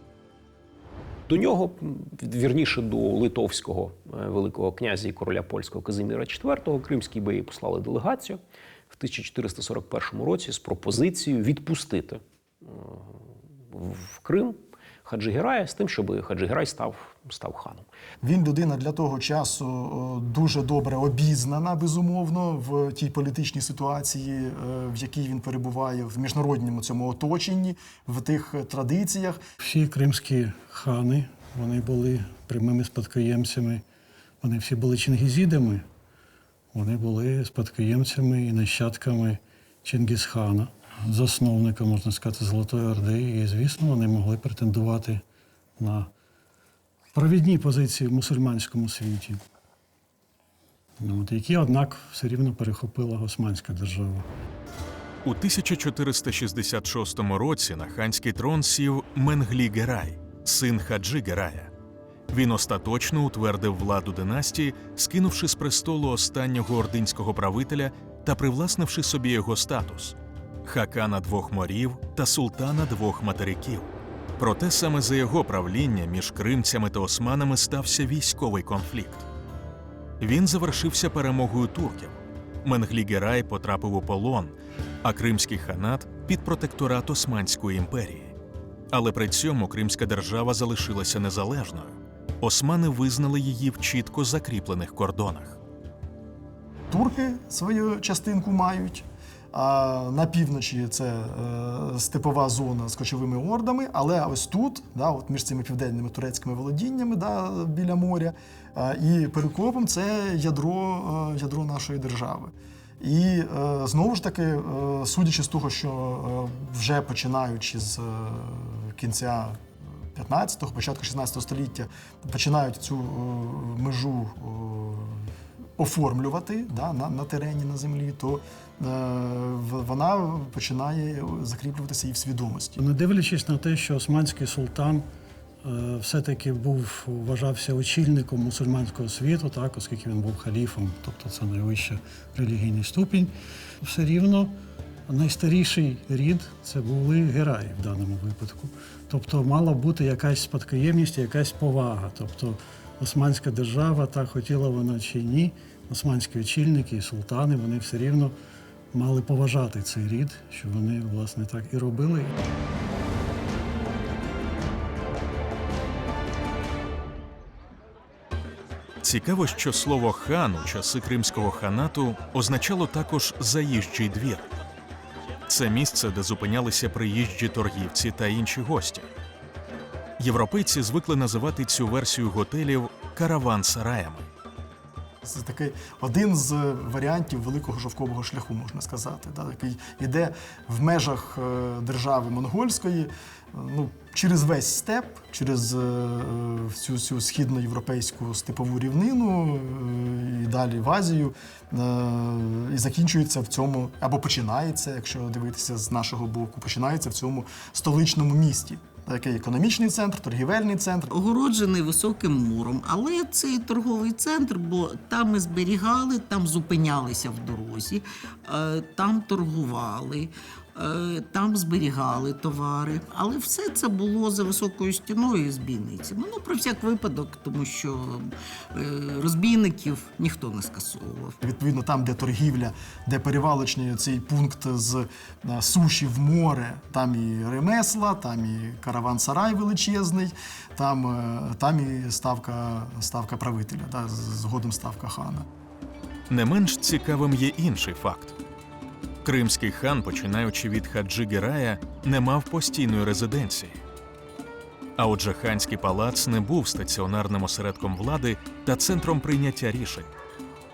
До нього, вірніше до литовського е, великого князя і короля польського Казиміра IV, кримські бої послали делегацію 1441 році з пропозицією відпустити е, в Крим Хаджигерая з тим, щоб Хаджигерай став, став ханом. Він людина для того часу дуже добре обізнана, безумовно, в тій політичній ситуації, е, в якій він перебуває в міжнародному цьому оточенні, в тих е, традиціях. Всі кримські хани вони були прямими спадкоємцями. Вони всі були чингізідами. Вони були спадкоємцями і нащадками Чингісхана, засновника, можна сказати, Золотої Орди. І, звісно, вони могли претендувати на провідні позиції в мусульманському світі, Ну, які, однак, все рівно перехопила Османська держава. У 1466 році на ханський трон сів Менглі Герай, син Хаджи Герая. Він остаточно утвердив владу династії, скинувши з престолу останнього ординського правителя та привласнивши собі його статус хакана двох морів та султана двох материків. Проте саме за його правління між кримцями та османами стався військовий конфлікт. Він завершився перемогою турків. Менглі Герай потрапив у полон, а Кримський ханат під протекторат Османської імперії. Але при цьому Кримська держава залишилася незалежною. Османи визнали її в чітко закріплених кордонах. Турки свою частинку мають. А на півночі це е, степова зона з кочовими ордами, але ось тут, да, от між цими південними турецькими володіннями да, біля моря, е, і Перекопом це ядро, е, ядро нашої держави. І е, знову ж таки, е, судячи з того, що е, вже починаючи з е, кінця 15-го, початку 16 століття, починають цю е, межу е, оформлювати да, на, на терені на землі, то е, вона починає закріплюватися і в свідомості. Не дивлячись на те, що османський султан все-таки був вважався очільником мусульманського світу, так, оскільки він був халіфом, тобто це найвища релігійний ступінь, все рівно найстаріший рід це були гераї в даному випадку. Тобто мала бути якась спадкоємність, якась повага. Тобто Османська держава, так хотіла вона чи ні, османські очільники і султани, вони все рівно мали поважати цей рід, що вони, власне, так і робили. Цікаво, що слово хан у часи Кримського ханату означало також заїжджий двір. Це місце, де зупинялися приїжджі торгівці та інші гості. Європейці звикли називати цю версію готелів караван-сараями. Це такий один з варіантів великого жовкового шляху, можна сказати, да, який йде в межах е, держави монгольської, е, ну, через весь степ, через е, всю цю східноєвропейську степову рівнину і далі в Азію, і закінчується в цьому, або починається, якщо дивитися з нашого боку, починається в цьому столичному місті. Такий економічний центр, торгівельний центр. огороджений високим муром. Але цей торговий центр, бо там ми зберігали, там зупинялися в дорозі, е, там торгували. Е, Там зберігали товари, але все це було за високою стіною з бійницями. Ну про всяк випадок, тому що е, розбійників ніхто не скасовував. Відповідно, там, де торгівля, де перевалочний цей пункт з е, суші в море, там і ремесла, там і караван-сарай величезний, там, там і ставка, ставка правителя, да, згодом ставка хана. Не менш цікавим є інший факт. Кримський хан, починаючи від хаджи Герая, не мав постійної резиденції. А отже, ханський палац не був стаціонарним осередком влади та центром прийняття рішень.